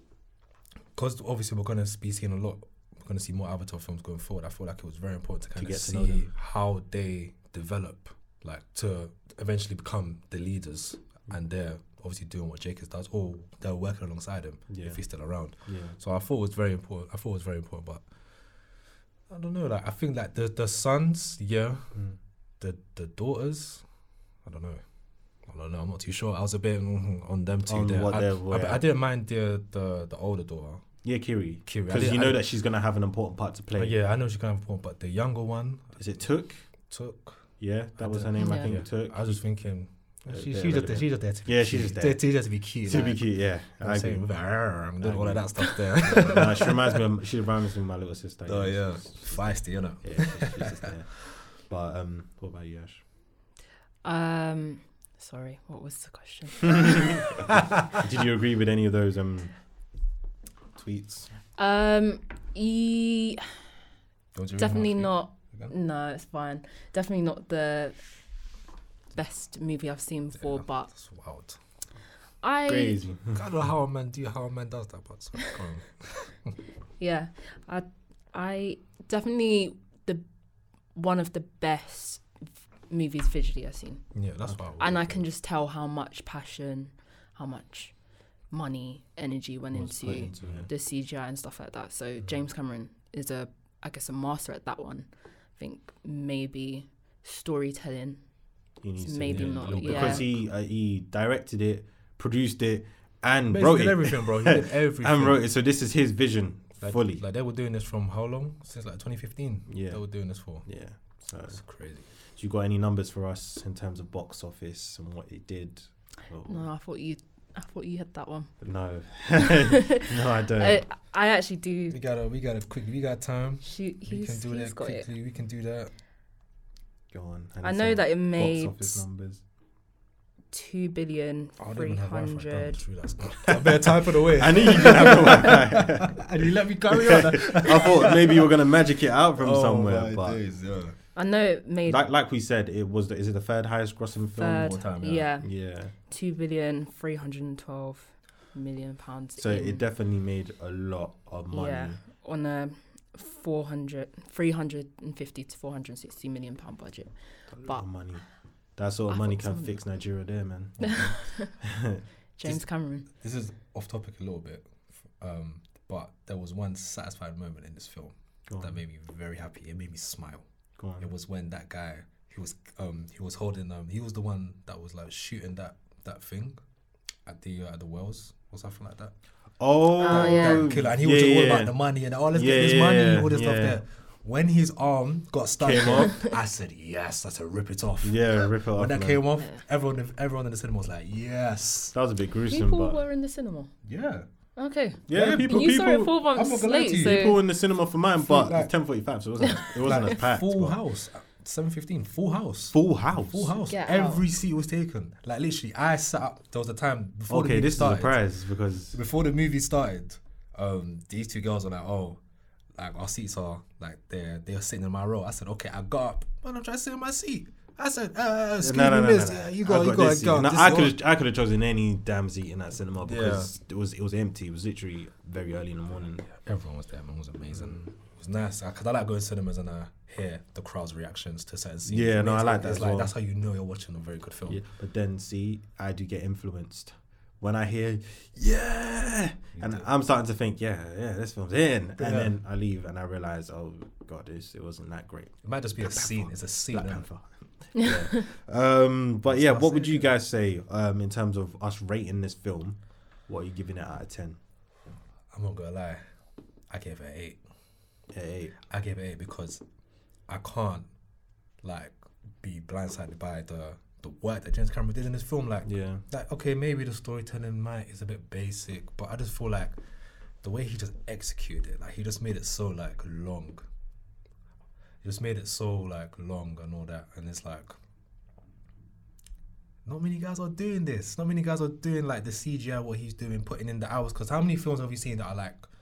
because obviously we're gonna be seeing a lot, we're gonna see more Avatar films going forward. I feel like it was very important to kind of get to know see them. how they develop, like to eventually become the leaders, and they're obviously doing what Jacobs does, or they're working alongside him Yeah. if he's still around. Yeah. So I thought it was very important. I thought it was very important, but I don't know. Like I think like the the sons, yeah, the the daughters, I don't know. I don't know. I'm not too sure. I was a bit mm, on them too. On there. what I, they I- were. I, didn't mind the the the older daughter. Yeah, Kiri. Kiri. I Because didn't- you know I- that she's going to have an important part to play. But yeah, I know she kind of important, but the younger one Is it Took? took. Yeah, that was her name, I Yeah. think. yeah, Took. I was just thinking. Uh, She, they're she, relevant. just, she just there to be Yeah, cute. she's just there. She, she just to be cute. To be like, cute, yeah. you know what I'm saying, with her, and doing all of that stuff there. Nah, she reminds me. Of, she reminds me of my little sister. oh yeah, she's- feisty, you know. yeah, she's- she's just there. But um, what about you, Ash? Um, sorry, what was the question? Did you agree with any of those um tweets? Um, e- Don't you definitely realize- not. again? No, it's fine. Definitely not the best movie I've seen before, Yeah, but that's wild. I Crazy. I don't know how a man do how a man does that, but sorry, go on. yeah, I I definitely the one of the best movies visually I've seen. yeah, that's why. and I can just tell how much passion, how much money, energy went Was put into into it. the CGI and stuff like that. So Mm. James Cameron is a, I guess, a master at that one. I think maybe storytelling, He needs to- maybe yeah, not. little bit. Yeah, because he uh, he directed it, produced it, and Basically wrote did it everything, bro. He did everything. and wrote it. So this is his vision Like, fully. Like they were doing this from how long? Since like 2015. Yeah. They were doing this for. yeah. So, That's crazy. do you got any numbers for us in terms of box office and what it did? Or- no, I thought you, I thought you had that one. No. no, I don't. I, I actually do. We got a we got a quick we got time. She, we can he's, do he's that got it. quickly. We can do that. Go on. I need know some that it box made office numbers. two billion I don't three even Oh, have Wi-Fi. Damn, hundred. that's real, that's good. I better type it away. I knew you didn't have a Wi-Fi. and you let me carry on. I thought maybe you were gonna magic it out from Oh, somewhere, my but days, yeah. I know it made like like we said, it was the, is it the third highest grossing film? third, more time, yeah. yeah, Yeah, two billion three hundred and twelve million pounds. so in- it definitely made a lot of money. Yeah, on a 400, 350 to 460 million pound budget. A lot But- of money. That sort of I money thought can some- fix Nigeria, there, man. James Cameron. This is off topic a little bit, um, but there was one satisfied moment in this film Go on. that made me very happy. It made me smile. Go on. it was when that guy he was um he was holding um he was the one that was like shooting that that thing at the uh, at the wells or something like that. Oh, Oh, yeah. That killer, and he was yeah, all yeah. about the money and all this, Yeah, this yeah, money, yeah, all this stuff yeah. there. When his arm got stuck, Came I said yes, that's a rip it off. Yeah, rip it off. When that man. came off, everyone everyone in the cinema was like yes, that was a bit gruesome, People but were in the cinema. yeah. Okay. yeah, people, you people, saw it four I'm not months gonna lie to late, you, so people in the cinema for mine, but like- it's ten forty five, so it wasn't it wasn't as packed. full but- house, seven fifteen, full house. Full house. Full house. Get Every seat was taken. Like literally, I sat up. There was a time before the Okay, movie this is a started. surprise because Before the movie started, um, these two girls were like, "Oh, like our seats are like they're they're sitting in my row." I said, "Okay," I got up, man. I'm trying to sit in my seat. I said, uh, "Excuse no, no, me, no, miss. no, no. Yeah, you I got, you got, this you got. seat. No, this I is could yours." have, I could have chosen any damn seat in that cinema because it was it was empty. It was literally very early in the morning. Everyone was there, man. It was amazing. Mm. It was nice. Because I like going to cinemas and I hear the crowd's reactions to certain scenes. Yeah, It no, makes I like it- that it's as well. That's how you know you're watching a very good film. Yeah, but then see, I do get influenced when I hear yeah, and I'm starting to think yeah, yeah, this film's in, and Yeah. then I leave and I realize oh god, this it wasn't that great. It might just be a scene. It's a scene. Black innit? Panther. um, but yeah, That's what would you it. guys say um, in terms of us rating this film? What are you giving it out of ten? I'm not gonna lie. I gave it an eight. Yeah, eight. I gave it an eight because I can't like be blindsided by the the work that James Cameron did in this film. Like, Yeah. like okay, maybe the storytelling might is a bit basic, but I just feel like the way he just executed it, like he just made it so like long. He just made it so like long and all that, and it's like. Not many guys are doing this. Not many guys are doing like the CGI what he's doing, putting in the hours. Because how many films have you seen that are like